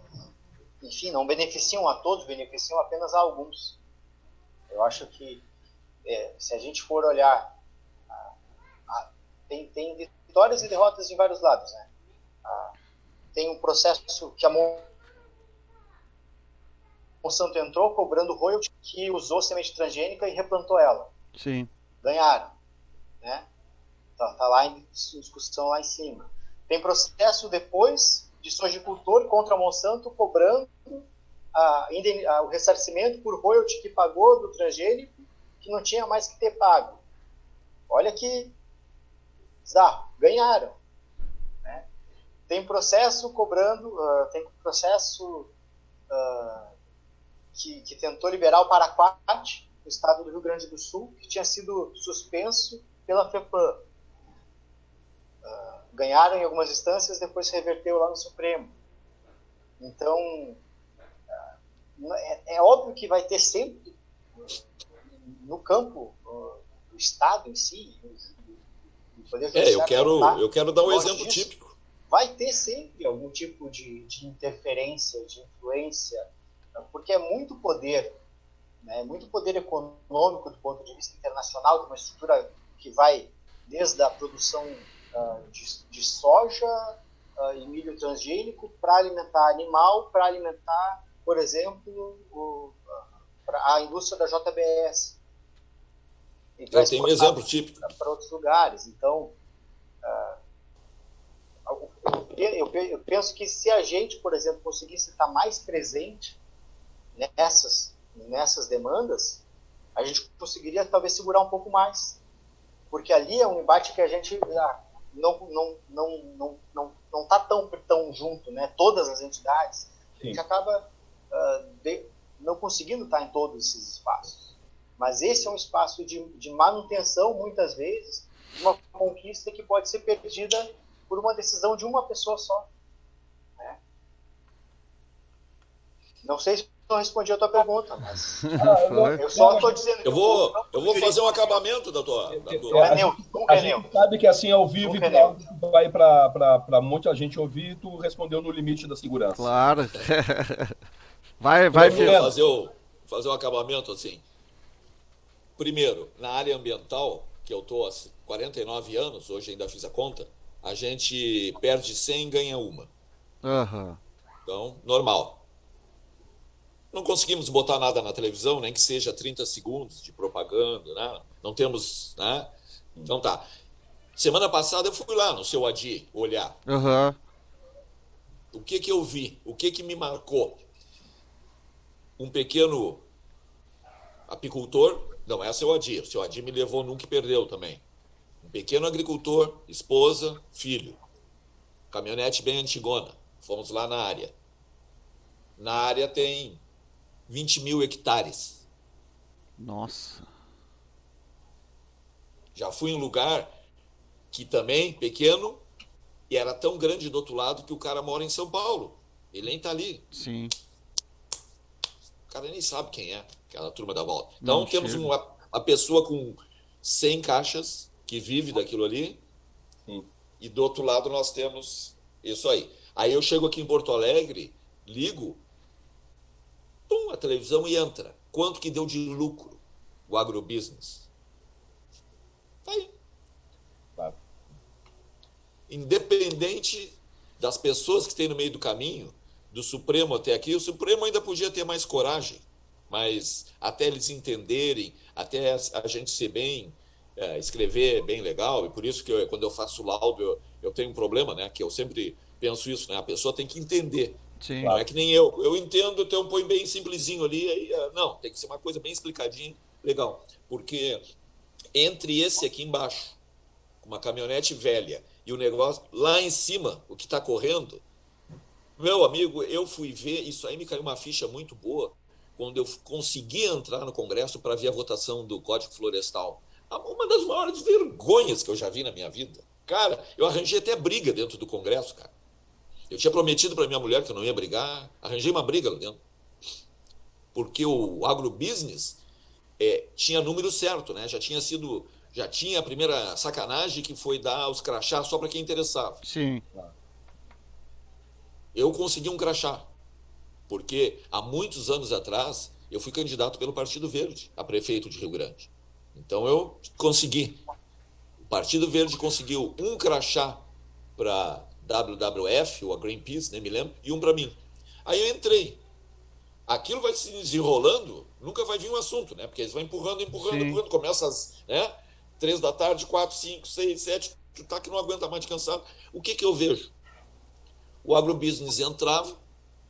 enfim, não beneficiam a todos, beneficiam apenas a alguns. Eu acho que é, se a gente for olhar, a, a, tem, tem vitórias e derrotas de vários lados. Né? A, tem um processo que a Monsanto entrou cobrando royalty que usou semente transgênica e replantou ela. Sim. Ganharam. Né? Tá, tá lá em discussão lá em cima. Tem processo depois de sojicultor contra a Monsanto cobrando a, a, o ressarcimento por royalty que pagou do transgênico, que não tinha mais que ter pago. Olha que bizarro, ganharam. Né? Tem processo cobrando, uh, tem processo uh, que, que, tentou liberar o Paraquat, no estado do Rio Grande do Sul, que tinha sido suspenso pela FEPAM ganharam em algumas instâncias, depois se reverteu lá no Supremo. Então, é, é óbvio que vai ter sempre no campo do Estado em si, é, eu quero, eu quero dar um exemplo disso, típico. Vai ter sempre algum tipo de, de interferência, de influência, porque é muito poder, né, muito poder econômico do ponto de vista internacional, de uma estrutura que vai desde a produção uh, de, de, soja uh, e milho transgênico para alimentar animal, para alimentar, por exemplo, o, a indústria da JBS. Eu tenho um exemplo típico. Para outros lugares. Então, uh, eu, penso que se a gente, por exemplo, conseguisse estar mais presente nessas nessas demandas, a gente conseguiria talvez segurar um pouco mais. Porque ali é um embate que a gente ah, não não não não não não está tão tão junto, né? Todas as entidades, Sim. a gente acaba uh, de, não conseguindo estar em todos esses espaços. Mas esse é um espaço de, de manutenção, muitas vezes, uma conquista que pode ser perdida por uma decisão de uma pessoa só. Né? Não sei se respondi a tua pergunta, mas ah, eu, só estou dizendo. Eu vou, eu vou fazer um acabamento da tua. Da tua... É, a, gente sabe que assim ao vivo e vai para muita gente ouvir, tu respondeu no limite da segurança. Claro. vai, vai, eu vou fazer o, fazer um acabamento assim. Primeiro, na área ambiental, que eu estou há 49 anos, hoje ainda fiz a conta, a gente perde 100 e ganha uma. Uhum. Então, normal. Não conseguimos botar nada na televisão, nem que seja 30 segundos de propaganda, né? Não temos, né? Então tá. Semana passada eu fui lá no seu Adi olhar. Uhum. O que que eu vi? O que que me marcou? Um pequeno apicultor, não é seu Adi, o seu Adi me levou nunca e perdeu também. Um pequeno agricultor, esposa, filho. Caminhonete bem antigona. Fomos lá na área. Na área tem 20 mil hectares. Nossa. Já fui em um lugar que também, pequeno, e era tão grande do outro lado que o cara mora em São Paulo. Ele nem tá ali. Sim. O cara nem sabe quem é, aquela turma da volta. Então Não temos uma, uma pessoa com 100 caixas que vive daquilo ali. Sim. E do outro lado nós temos isso aí. Aí eu chego aqui em Porto Alegre, ligo, pum, a televisão e entra. Quanto que deu de lucro o agrobusiness? Tá aí. Tá. Independente das pessoas que tem no meio do caminho, do Supremo até aqui, o Supremo ainda podia ter mais coragem, mas até eles entenderem, até a gente ser bem, é, escrever bem legal, e por isso que eu, quando eu faço laudo eu, eu tenho um problema, né? Que eu sempre penso isso, né? A pessoa tem que entender Sim. Não é que nem eu. Eu entendo ter um põe bem simplesinho ali. Aí, é, não, tem que ser uma coisa bem explicadinha, legal. Porque entre esse aqui embaixo, uma caminhonete velha, e o negócio lá em cima, o que está correndo, meu amigo, eu fui ver, isso aí me caiu uma ficha muito boa quando eu consegui entrar no Congresso para ver a votação do Código Florestal. Uma das maiores vergonhas que eu já vi na minha vida. Cara, eu arranjei até briga dentro do Congresso, cara. Eu tinha prometido para minha mulher que eu não ia brigar, arranjei uma briga lá dentro. Porque o agrobusiness é, tinha número certo, né? Já tinha sido, já tinha a primeira sacanagem que foi dar os crachás só para quem interessava. Sim. Eu consegui um crachá, porque há muitos anos atrás eu fui candidato pelo Partido Verde a prefeito de Rio Grande. Então eu consegui. O Partido Verde conseguiu um crachá para WWF ou a Greenpeace, nem me lembro, e um para mim. Aí eu entrei. Aquilo vai se desenrolando, nunca vai vir um assunto, né? Porque eles vão empurrando, empurrando, Sim. empurrando, começa às né? três da tarde, quatro, cinco, seis, sete, tu tá que não aguenta mais de cansado. O que que eu vejo? O agrobusiness entrava,